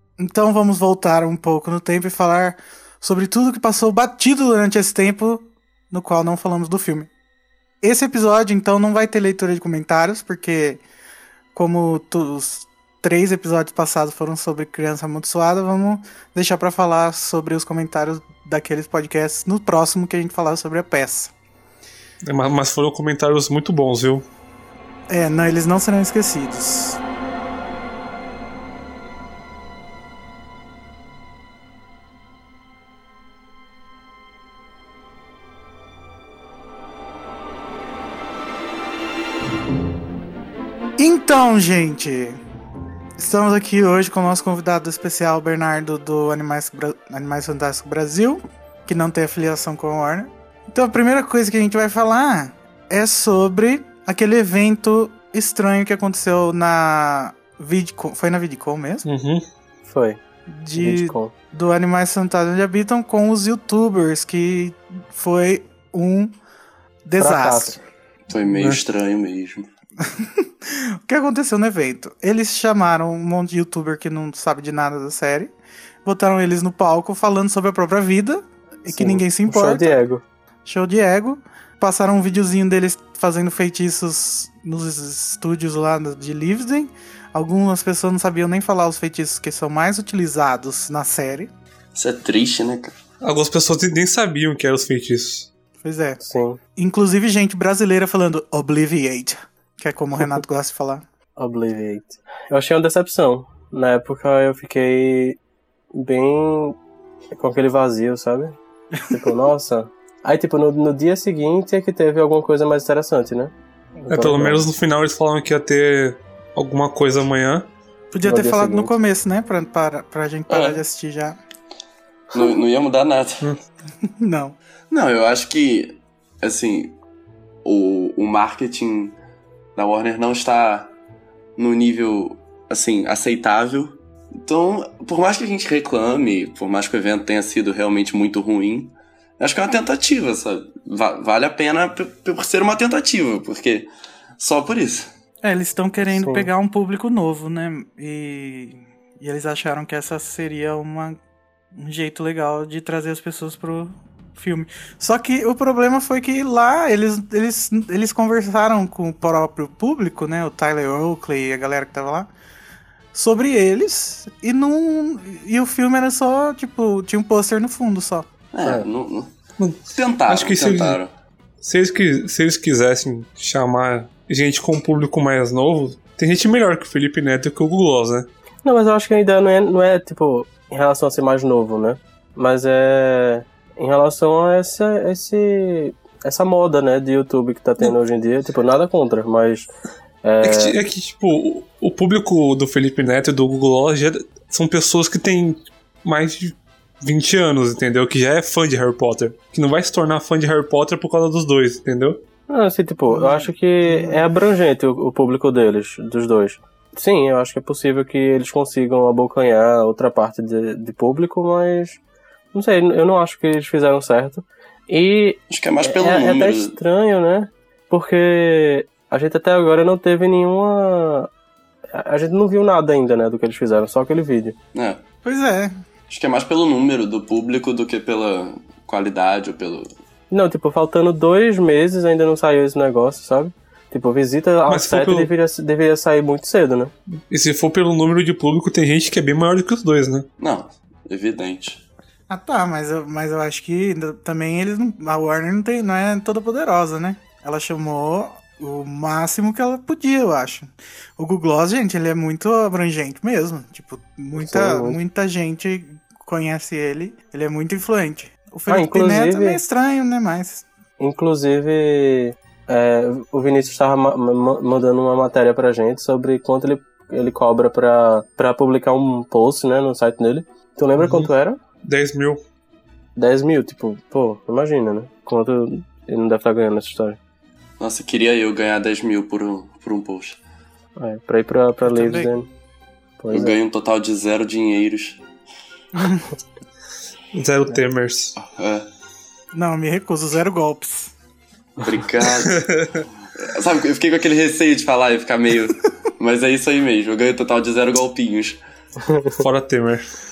Então vamos voltar um pouco no tempo e falar sobre tudo que passou batido durante esse tempo no qual não falamos do filme. Esse episódio, então, não vai ter leitura de comentários, porque como tu- os três episódios passados foram sobre criança amaldiçoada, vamos deixar pra falar sobre os comentários daqueles podcasts no próximo que a gente falar sobre a peça. É, ma- Mas foram comentários muito bons, viu? É, não, eles não serão esquecidos. Então, gente, estamos aqui hoje com o nosso convidado especial, Bernardo, do Animais, Bra- Animais Fantásticos Brasil, que não tem afiliação com a Warner. Então, a primeira coisa que a gente vai falar é sobre aquele evento estranho que aconteceu na VidCon. Foi na VidCon mesmo? Uhum. Foi. De, Vidcon. do Animais Fantásticos Onde Habitam com os youtubers, que foi um desastre. Fracasso. Foi meio Né? estranho mesmo. O que aconteceu no evento? Eles chamaram um monte de youtuber que não sabe de nada da série, botaram eles no palco falando sobre a própria vida, e que Sim, ninguém se Um Show importa. Diego. Show de ego. Passaram um videozinho deles fazendo feitiços nos estúdios lá no- de Livden. Algumas pessoas não sabiam nem falar os feitiços que são mais utilizados na série. Isso é triste, né, cara? Algumas pessoas nem- nem sabiam que eram os feitiços. Pois é. Sim. Inclusive gente brasileira falando Obliviate, que é como o Renato gosta de falar. Obliviate. Eu achei uma decepção. Na época eu fiquei bem com aquele vazio, sabe? Tipo, nossa. Aí, tipo, no, no dia seguinte é que teve alguma coisa mais interessante, né? É, pelo menos no final eles falaram que ia ter alguma coisa amanhã. Podia No ter dia falado no seguinte. começo, né? Pra, pra, pra gente parar É. de assistir já. Não, não ia mudar nada. Não. Não, eu acho que, assim, o, o marketing da Warner não está no nível, assim, aceitável. Então, por mais que a gente reclame, por mais que o evento tenha sido realmente muito ruim, acho que é uma tentativa, sabe? Va- vale a pena p- por ser uma tentativa, porque só por isso. É, eles estão querendo Sim. pegar um público novo, né? E E eles acharam que essa seria uma, um jeito legal de trazer as pessoas pro filme. Só que o problema foi que lá eles, eles, eles conversaram com o próprio público, né? O Tyler Oakley e a galera que tava lá. Sobre eles. E não. E o filme era só, tipo, tinha um pôster no fundo só. É, não, não- Tentaram, Acho que se- tentaram. Se eles, qui- se eles quisessem chamar gente com um público mais novo, tem gente melhor que o Felipe Neto e que o Guloso, né? Não, mas eu acho que ainda não é, não é, tipo, em relação a ser mais novo, né? Mas é em relação a essa, esse, essa moda, né, de YouTube que tá tendo hoje em dia. Tipo, nada contra, mas... É, que, ti- é que, tipo, o- o público do Felipe Neto e do Guloso já são pessoas que têm mais de 20 anos, entendeu? Que já é fã de Harry Potter. Que não vai se tornar fã de Harry Potter por causa dos dois, entendeu? Não, assim, tipo, Uhum. eu acho que é abrangente o, o público deles, dos dois. Sim, eu acho que é possível que eles consigam abocanhar outra parte de, de público, mas... Não sei, eu não acho que eles fizeram certo. E Acho que é mais pelo é, é até número. estranho, né? Porque a gente até agora não teve nenhuma. A a gente não viu nada ainda, né? Do que eles fizeram, só aquele vídeo. né? Pois é. Acho que é mais pelo número do público do que pela qualidade ou pelo. Não, tipo, faltando dois meses ainda não saiu esse negócio, sabe? Tipo, visita ao Mas foi set pelo- deveria, deveria sair muito cedo, né? E se for pelo número de público, tem gente que é bem maior do que os dois, né? Não, evidente. Ah tá, mas eu, mas eu acho que ainda- também eles não. A Warner não, tem, não é toda poderosa, né? Ela chamou o máximo que ela podia, eu acho. O Google Gloss, gente, ele é muito abrangente mesmo. Tipo, muita, Sim, muito. muita gente conhece ele. Ele é muito influente. O Ah, Felipe inclusive- Neto é meio estranho, né? Mas. Inclusive, é, o Vinícius estava ma- ma- mandando uma matéria pra gente sobre quanto ele, ele cobra pra, pra publicar um post, né? No site dele. Tu lembra Uhum. quanto era? 10 mil. 10 mil, tipo, pô, imagina, né? Quanto ele não deve estar ganhando nessa história. Nossa, queria eu ganhar 10 mil por um, por um post. É, pra ir pra, pra Eu Leeds, também. né? Pois eu é. ganho um total de zero dinheiros. Zero Temers. É, Não, me recuso, zero golpes. obrigado. Sabe, eu fiquei com aquele receio de falar e ficar meio. Mas é isso aí mesmo, eu ganho um total de zero golpinhos. Fora Temer.